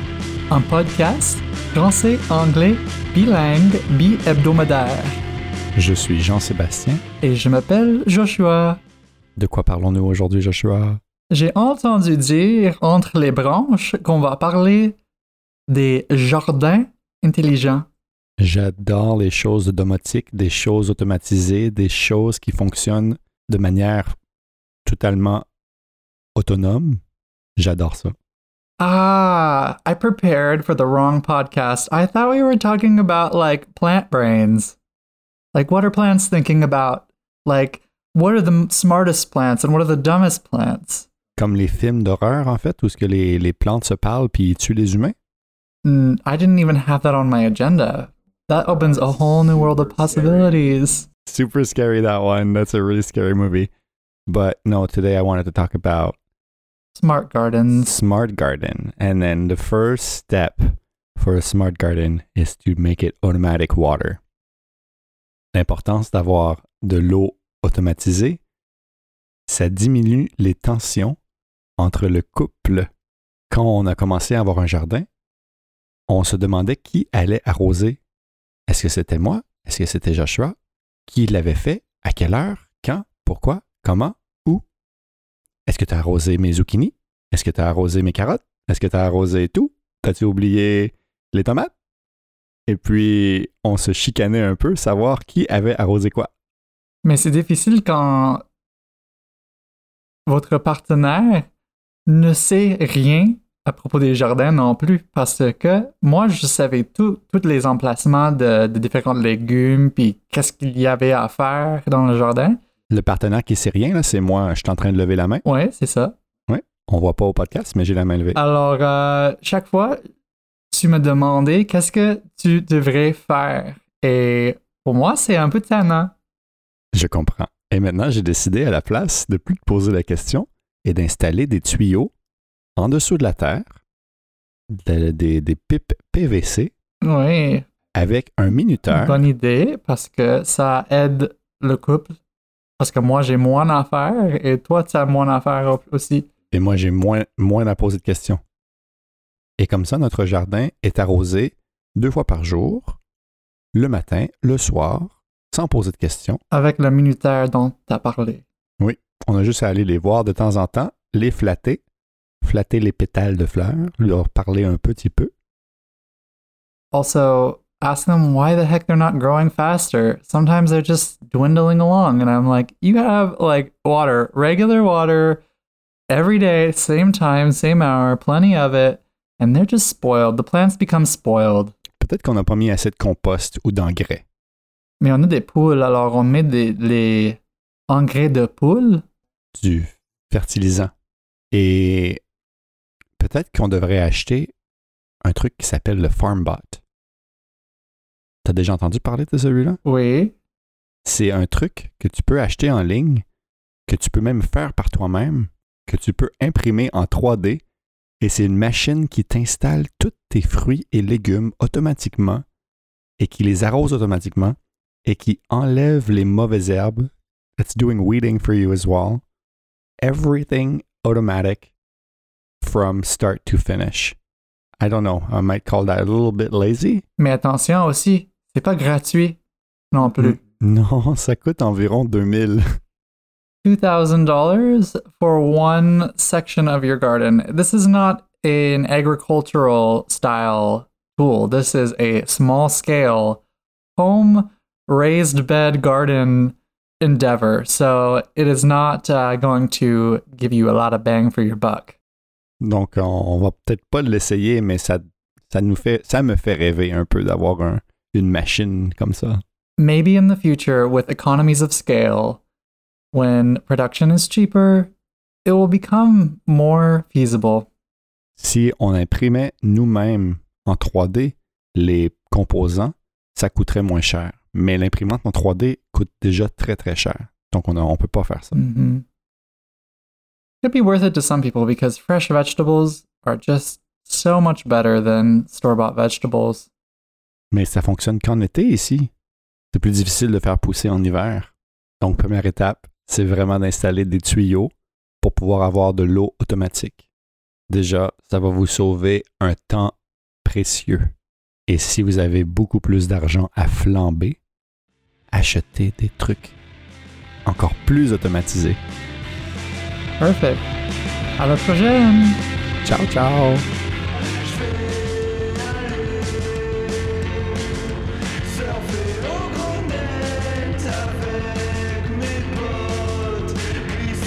Un podcast français-anglais bilingue bi-hebdomadaire. Je suis Jean-Sébastien. Et je m'appelle Joshua. De quoi parlons-nous aujourd'hui, Joshua? J'ai entendu dire entre les branches qu'on va parler des jardins intelligents. J'adore les choses domotiques, des choses automatisées, des choses qui fonctionnent de manière totalement autonome. J'adore ça. Ah, I prepared for the wrong podcast. I thought we were talking about like plant brains. Like, what are plants thinking about? Like, what are the smartest plants and what are the dumbest plants? Comme les films d'horreur, en fait, où ce que les, les plantes se parlent puis tuent les humains. Mm, I didn't even have that on my agenda. That opens a whole new world of possibilities. Super scary, that one. That's a really scary movie. But no, today I wanted to talk about Smart gardens. smart garden. And then the first step for a smart garden is to make it automatic water. L'importance d'avoir de l'eau automatisée, ça diminue les tensions entre le couple. Quand on a commencé à avoir un jardin, on se demandait qui allait arroser. Est-ce que c'était moi? Est-ce que c'était Joshua? Qui l'avait fait? À quelle heure? Quand? Pourquoi? Comment? Est-ce que tu as arrosé mes zucchini? Est-ce que tu as arrosé mes carottes? Est-ce que tu as arrosé tout? T'as-tu oublié les tomates? Et puis, on se chicanait un peu, savoir qui avait arrosé quoi. Mais c'est difficile quand votre partenaire ne sait rien à propos des jardins non plus, parce que moi, je savais tout, tous les emplacements de, de différents légumes, puis qu'est-ce qu'il y avait à faire dans le jardin. Le partenaire qui sait rien, là, c'est moi. Je suis en train de lever la main. Ouais, c'est ça. On voit pas au podcast, mais j'ai la main levée. Alors, euh, chaque fois, tu me demandais qu'est-ce que tu devrais faire. Et pour moi, c'est un peu tannant. Je comprends. Et maintenant, j'ai décidé à la place de plus te poser la question et d'installer des tuyaux en dessous de la terre, de- des, des pipes PVC Oui, avec un minuteur. bonne idée, parce que ça aide le couple. Parce que moi, j'ai moins à faire et toi, tu as moins à faire aussi. Et moi, j'ai moins, moins à poser de questions. Et comme ça, notre jardin est arrosé deux fois par jour, le matin, le soir, sans poser de questions. Avec le minuteur dont tu as parlé. On a juste à aller les voir de temps en temps, les flatter, flatter les pétales de fleurs, leur parler un petit peu. Also, ask them why the heck they're not growing faster. Sometimes they're just dwindling along. And I'm like, you have like water, regular water, every day, same time, same hour, plenty of it. And they're just spoiled. The plants become spoiled. Peut-être qu'on n'a pas mis assez de compost ou d'engrais. Mais on a des poules, alors on met des les engrais de poules. du fertilisant. Et peut-être qu'on devrait acheter un truc qui s'appelle le FarmBot. T'as déjà entendu parler de celui-là? Oui. C'est un truc que tu peux acheter en ligne, que tu peux même faire par toi-même, que tu peux imprimer en 3D, et c'est une machine qui t'installe tous tes fruits et légumes automatiquement, et qui les arrose automatiquement, et qui enlève les mauvaises herbes. It's doing weeding for you as well. Everything automatic from start to finish. I don't know. I might call that a little bit lazy. Mais attention aussi, c'est pas gratuit non plus. Non, ça coûte environ 2000. $2,000 for one section of your garden. This is not an agricultural style tool. This is a small scale home raised bed garden endeavor. So it is not uh, going to give you a lot of bang for your buck. Donc, on, va peut-être pas l'essayer, mais ça, ça, nous fait, ça me fait rêver un peu d'avoir un- une machine comme ça. Maybe in the future, with economies of scale, when production is cheaper, it will become more feasible. Si on imprimait nous-mêmes en 3D les composants, ça coûterait moins cher. Mais l'imprimante en 3D coûte déjà très très cher. Donc, on ne peut pas faire ça. hmm Could be worth it to some people because fresh vegetables are just so much better than store bought vegetables. Mais ça fonctionne qu'en été ici. C'est plus difficile de faire pousser en hiver. Donc, première étape, c'est vraiment d'installer des tuyaux pour pouvoir avoir de l'eau automatique. Déjà, ça va vous sauver un temps précieux. Et si vous avez beaucoup plus d'argent à flamber, achetez des trucs encore plus automatisés. Perfect. À la prochaine! Ciao, ciao!